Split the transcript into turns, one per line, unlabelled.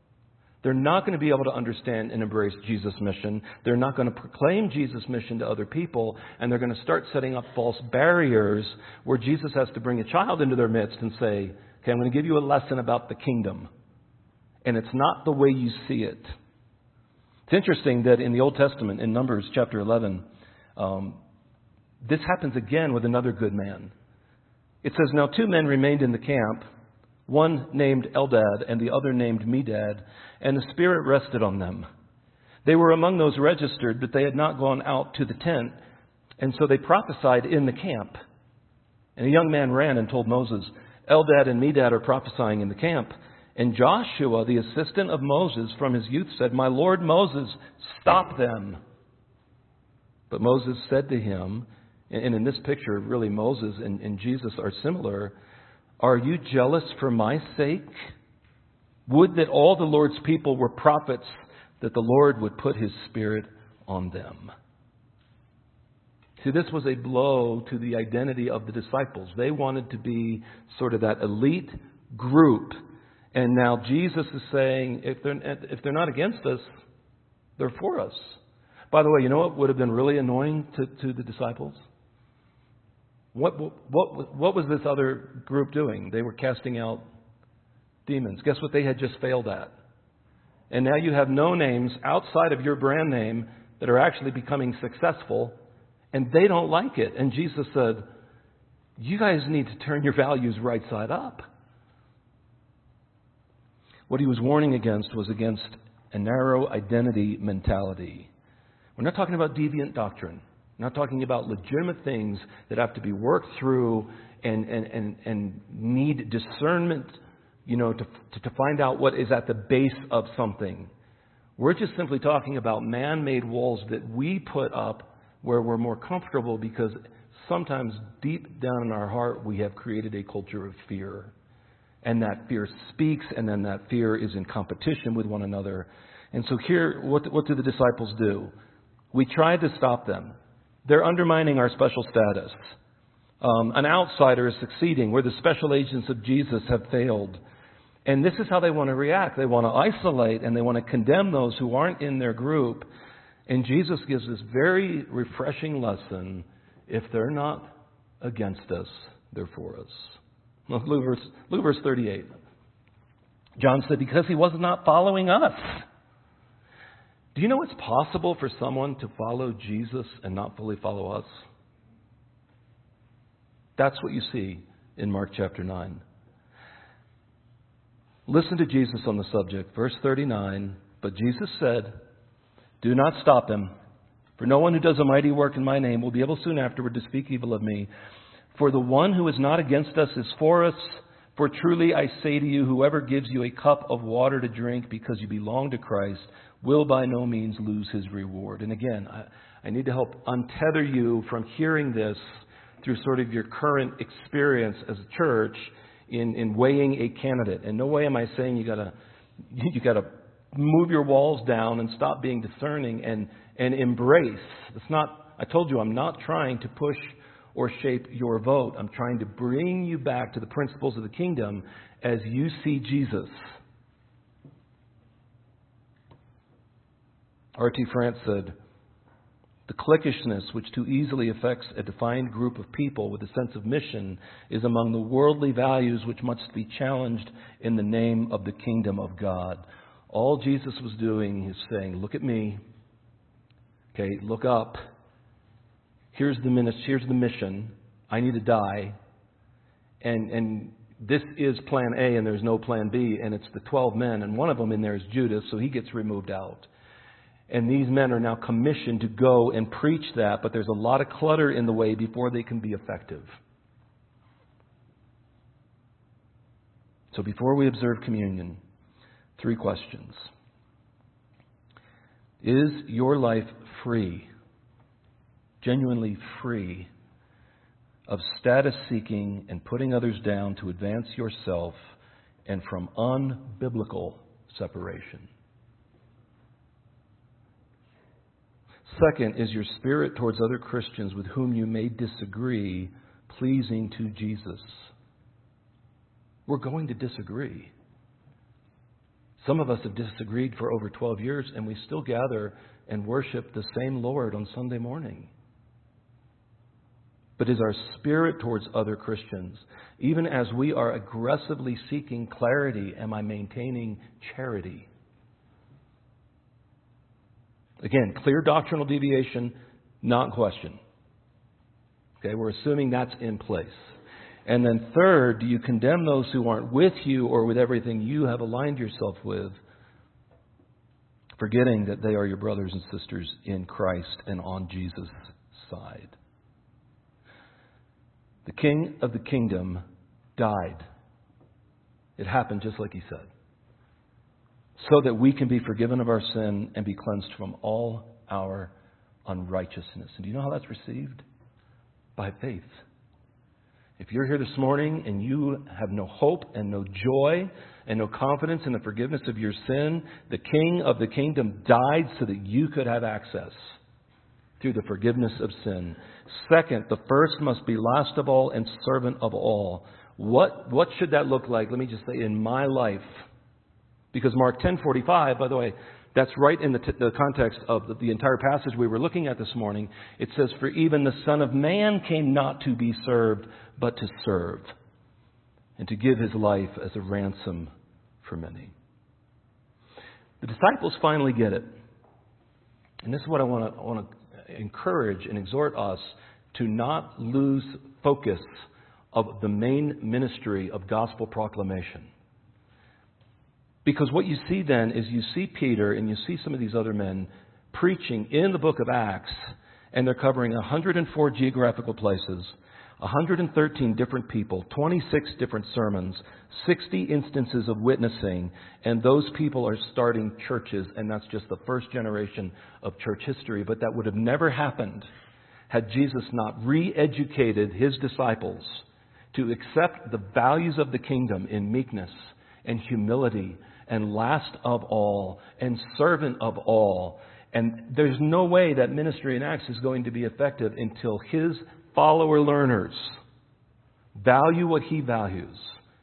They're not going to be able to understand and embrace Jesus' mission. They're not going to proclaim Jesus' mission to other people, and they're going to start setting up false barriers where Jesus has to bring a child into their midst and say, Okay, I'm going to give you a lesson about the kingdom. And it's not the way you see it. It's interesting that in the Old Testament, in Numbers chapter 11, um, this happens again with another good man. It says, Now two men remained in the camp, one named Eldad and the other named Medad, and the Spirit rested on them. They were among those registered, but they had not gone out to the tent, and so they prophesied in the camp. And a young man ran and told Moses, Eldad and Medad are prophesying in the camp. And Joshua, the assistant of Moses from his youth, said, My Lord Moses, stop them. But Moses said to him, and in this picture, really, Moses and, and Jesus are similar. Are you jealous for my sake? Would that all the Lord's people were prophets, that the Lord would put his Spirit on them. See, this was a blow to the identity of the disciples. They wanted to be sort of that elite group and now Jesus is saying, if they're, if they're not against us, they're for us. By the way, you know what would have been really annoying to, to the disciples? What, what, what was this other group doing? They were casting out demons. Guess what they had just failed at? And now you have no names outside of your brand name that are actually becoming successful, and they don't like it. And Jesus said, You guys need to turn your values right side up. What he was warning against was against a narrow identity mentality. We're not talking about deviant doctrine. We're not talking about legitimate things that have to be worked through and, and, and, and need discernment, you know, to, to, to find out what is at the base of something. We're just simply talking about man made walls that we put up where we're more comfortable because sometimes deep down in our heart we have created a culture of fear and that fear speaks, and then that fear is in competition with one another. And so here, what, what do the disciples do? We try to stop them. They're undermining our special status. Um, an outsider is succeeding where the special agents of Jesus have failed. And this is how they want to react. They want to isolate and they want to condemn those who aren't in their group. And Jesus gives this very refreshing lesson if they're not against us, they're for us. Look, verse, look verse 38. John said, Because he was not following us. Do you know it's possible for someone to follow Jesus and not fully follow us? That's what you see in Mark chapter 9. Listen to Jesus on the subject. Verse 39 But Jesus said, Do not stop him, for no one who does a mighty work in my name will be able soon afterward to speak evil of me. For the one who is not against us is for us. For truly I say to you, whoever gives you a cup of water to drink because you belong to Christ will by no means lose his reward. And again, I, I need to help untether you from hearing this through sort of your current experience as a church in, in weighing a candidate. In no way am I saying you gotta you gotta move your walls down and stop being discerning and, and embrace. It's not I told you I'm not trying to push or shape your vote. I'm trying to bring you back to the principles of the kingdom as you see Jesus. R.T. France said, the cliquishness which too easily affects a defined group of people with a sense of mission is among the worldly values which must be challenged in the name of the kingdom of God. All Jesus was doing is saying, Look at me. Okay, look up. Here's the, ministry, here's the mission. I need to die. And, and this is plan A, and there's no plan B, and it's the 12 men, and one of them in there is Judas, so he gets removed out. And these men are now commissioned to go and preach that, but there's a lot of clutter in the way before they can be effective. So before we observe communion, three questions. Is your life free, genuinely free, of status seeking and putting others down to advance yourself and from unbiblical separation? Second, is your spirit towards other Christians with whom you may disagree pleasing to Jesus? We're going to disagree. Some of us have disagreed for over 12 years, and we still gather and worship the same Lord on Sunday morning. But is our spirit towards other Christians, even as we are aggressively seeking clarity, am I maintaining charity? Again, clear doctrinal deviation, not question. Okay, we're assuming that's in place. And then third, do you condemn those who aren't with you or with everything you have aligned yourself with, forgetting that they are your brothers and sisters in Christ and on Jesus' side? The king of the kingdom died. It happened just like he said so that we can be forgiven of our sin and be cleansed from all our unrighteousness. And do you know how that's received? By faith. If you're here this morning and you have no hope and no joy and no confidence in the forgiveness of your sin, the King of the kingdom died so that you could have access the forgiveness of sin. Second, the first must be last of all and servant of all. What, what should that look like? Let me just say, in my life, because Mark 10:45, by the way, that's right in the, t- the context of the, the entire passage we were looking at this morning. It says, "For even the Son of Man came not to be served, but to serve, and to give his life as a ransom for many." The disciples finally get it, and this is what I want to, I want to encourage and exhort us to not lose focus of the main ministry of gospel proclamation. Because what you see then is you see Peter and you see some of these other men preaching in the book of Acts, and they're covering 104 geographical places, 113 different people, 26 different sermons, 60 instances of witnessing, and those people are starting churches, and that's just the first generation of church history. But that would have never happened had Jesus not re educated his disciples to accept the values of the kingdom in meekness and humility and last of all and servant of all. And there's no way that ministry in Acts is going to be effective until his follower learners value what he values